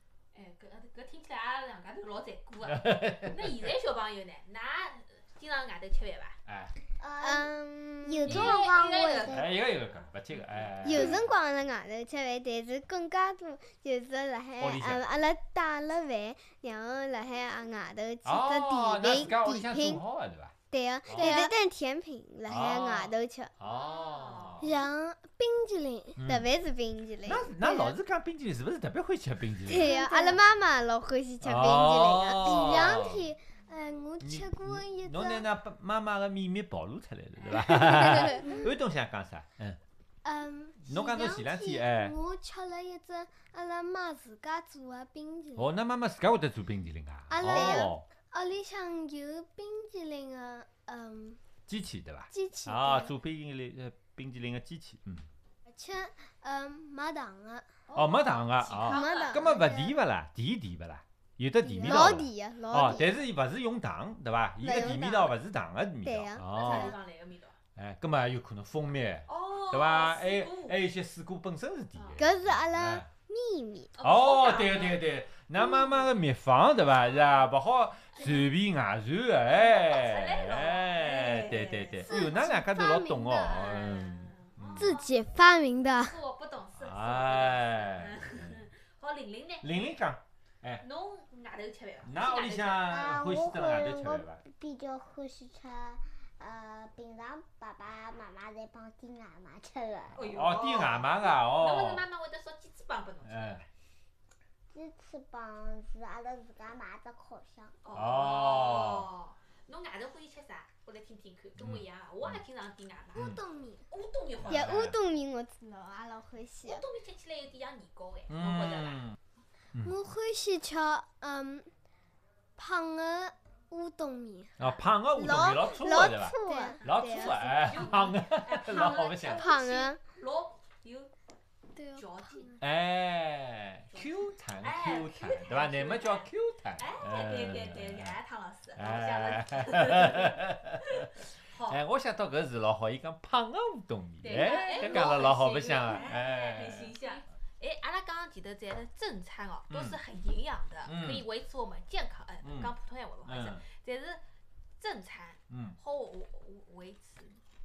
哎，搿搿听起来阿拉两家头老残 酷个。那现在小朋友呢？㑚经常外头吃饭伐？哎，呃，嗯，有因种为辰光因为我会有得，哎，一个一个讲，勿接个，哎。呃嗯有辰光辣外头吃饭，但是更加多就是辣海屋里吃嗯阿拉带了饭，然后辣海啊外头哦，㑚去自家屋里只向甜品甜做品，好个对伐？对个，但是但甜品辣海外头吃，哦。像冰淇淋，嗯嗯特别是冰淇淋。㑚㑚老是讲冰淇淋，是勿是特别欢喜吃冰淇淋？对个，哦阿拉妈妈老欢 喜吃冰淇淋啊个。哦前两天哎我吃过一只 哎侬拿㑚爸妈妈个秘密暴露出来了，对伐？安东想讲啥？嗯，嗯，侬讲到前两天哎嗯我吃了一只阿拉妈自家做的冰淇淋，哦，那妈妈自家会得做冰淇淋啊？阿拉哦，屋里向有冰淇淋的，嗯，机器对伐？机器啊，对做冰淇淋呃冰淇淋个机器，嗯，而且嗯没糖的， 哦，没糖个健啊，康没的的葛末勿甜勿啦？甜甜勿啦？有的呃甜味道老伐。甜个，老哦，甜。但是伊勿是用糖，对伐？伊勿个用甜味糖道勿是糖个对味呀道。那啥地哦，方来个味道？哎，葛末还有可能蜂蜜，哦，对哎伐？还水有果还有一些水果本身是甜个。搿是阿拉哎秘密，哦，对个对个，对个，㑚妈妈个秘方对伐？是啊，勿好随便外传个，哎勿出来咯哎，对对对，哎哟，㑚两家头老懂哦，嗯，哦嗯自己发明的。是我不懂事，是我不懂事哎，好，嗯玲玲呢？玲玲讲，侬外头吃饭啊伐？哎㑚屋里向欢喜蹲辣外头吃饭啊伐？比较欢喜吃，呃，平常爸爸妈妈在帮订外卖吃的，哎呦哦，点外卖个侬勿是哦，妈妈会得烧鸡翅膀拨侬吃？哎，鸡翅膀是阿拉自家买只烤箱，哦。侬外头欢喜吃啥？我来听听看，跟我一样啊，我也经常点外卖。嗯冬面，乌冬哦面好也吃，乌冬面我知道，阿拉欢喜乌。冬面吃起来有点像年糕哎，侬觉得伐？嗯，我欢喜吃嗯胖的乌冬面，哦，胖个乌冬面老粗个老对啊对啊伐？老粗粗个，个，哎，胖个，哎 老哎好白相胖个，老有对哦，嚼胖劲。的。哎，Q 弹哎 Q 弹对伐？乃末叫 Q 弹，哎，对对对对，嗯哎，汤老师，我想哎了，好， 哎，我想到搿字老好，伊讲胖啊个乌冬对面，哎，搿讲了老老好白很相形啊，象哎很，形象。哎，阿拉刚刚提的这些正餐哦，都是很营养的，嗯可以维持我们健康。哎嗯，讲普通闲话不好意思，嗯但是正餐嗯，好维维持